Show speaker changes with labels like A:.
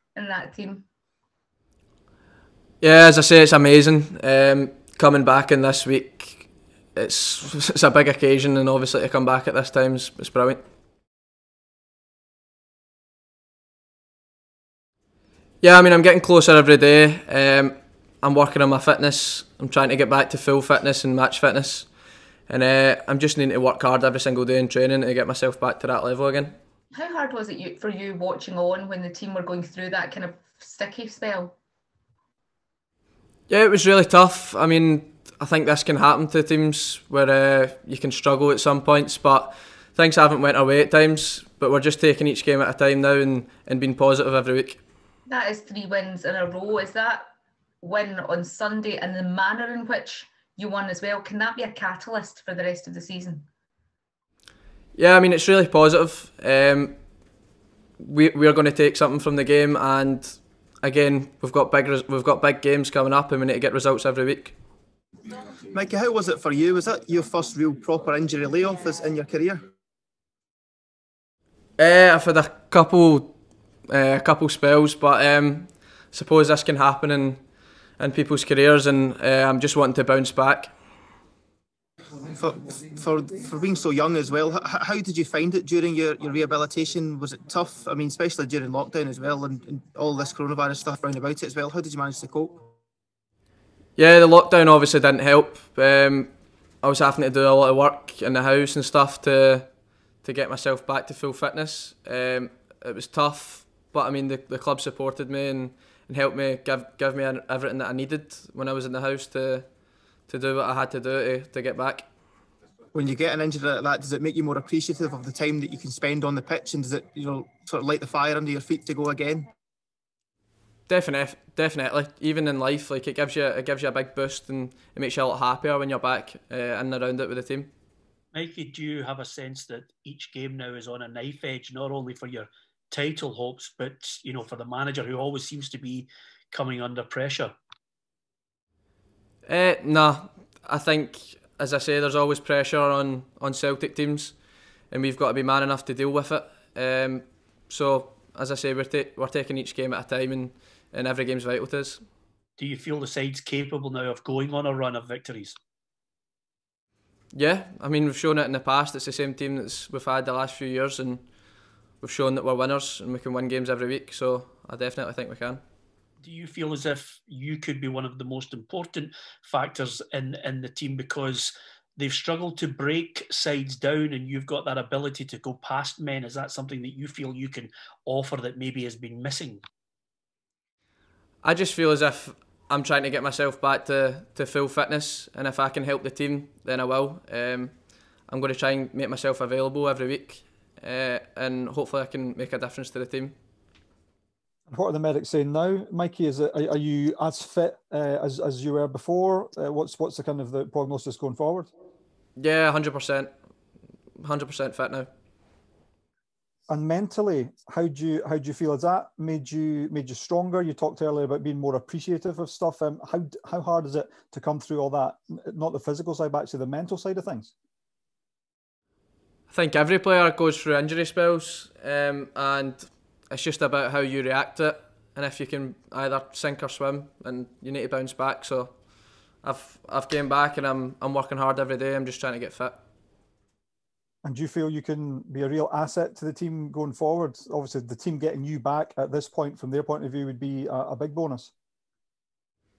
A: in that team?
B: Yeah, as I say, it's amazing. Um, coming back in this week, it's it's a big occasion, and obviously to come back at this time is, brilliant. Yeah, I mean, I'm getting closer every day. Um, I'm working on my fitness. I'm trying to get back to full fitness and match fitness, and uh, I'm just needing to work hard every single day in training to get myself back to that level again.
A: How hard was it for you watching on when the team were going through that kind of sticky spell?
B: Yeah, it was really tough. I mean, I think this can happen to teams where uh, you can struggle at some points, but things haven't went away at times. But we're just taking each game at a time now and, and being positive every week.
A: That is three wins in a row. Is that win on Sunday and the manner in which you won as well? Can that be a catalyst for the rest of the season?
B: Yeah, I mean it's really positive. Um, we we are going to take something from the game, and again we've got big we've got big games coming up, and we need to get results every week.
C: Mikey, how was it for you? Was that your first real proper injury layoff in your career?
B: Uh, I've had a couple, uh, couple spells, but um, suppose this can happen in in people's careers, and uh, I'm just wanting to bounce back
C: for, for for being so young as well. How, did you find it during your, your rehabilitation? Was it tough? I mean, especially during lockdown as well, and, and all this coronavirus stuff around about it as well. How did you manage to cope?
B: Yeah, the lockdown obviously didn't help. Um, I was having to do a lot of work in the house and stuff to to get myself back to full fitness. Um, it was tough, but I mean the, the club supported me and, and helped me give give me everything that I needed when I was in the house to to do what I had to do to, to get back.
C: When you get an injury like that, does it make you more appreciative of the time that you can spend on the pitch, and does it, you know, sort of light the fire under your feet to go again?
B: Definitely, definitely. Even in life, like it gives you it gives you a big boost, and it makes you a lot happier when you're back uh, and around it with the team.
D: Mikey, do you have a sense that each game now is on a knife edge, not only for your title hopes, but you know, for the manager who always seems to be coming under pressure?
B: Uh, nah, I think as I say, there's always pressure on on Celtic teams, and we've got to be man enough to deal with it. Um, so as I say, we're ta- we're taking each game at a time, and and every game's vital to us.
D: Do you feel the side's capable now of going on a run of victories?
B: Yeah, I mean we've shown it in the past. It's the same team that we've had the last few years, and we've shown that we're winners and we can win games every week. So I definitely think we can
D: do you feel as if you could be one of the most important factors in in the team? Because they've struggled to break sides down and you've got that ability to go past men. Is that something that you feel you can offer that maybe has been missing?
B: I just feel as if i'm trying to get myself back to, to full fitness and if i can help the team then i will. Um, i'm going to try and make myself available every week uh, and hopefully i can make a difference to the team
E: what are the medics saying now, Mikey? Is it are, you as fit uh, as as you were before? Uh, what's what's the kind of the prognosis going forward?
B: Yeah, hundred percent, hundred percent fit now.
E: And mentally, how do you how do you feel? Has that made you made you stronger? You talked earlier about being more appreciative of stuff. Um, how how hard is it to come through all that? Not the physical side, but actually the mental side of things.
B: I think every player goes through injury spells, um, and it's just about how you react to it and if you can either sink or swim and you need to bounce back. So I've I've came back and I'm I'm working hard every day. I'm just trying to get fit.
E: And do you feel you can be a real asset to the team going forward? Obviously the team getting you back at this point from their point of view would be a, a big bonus.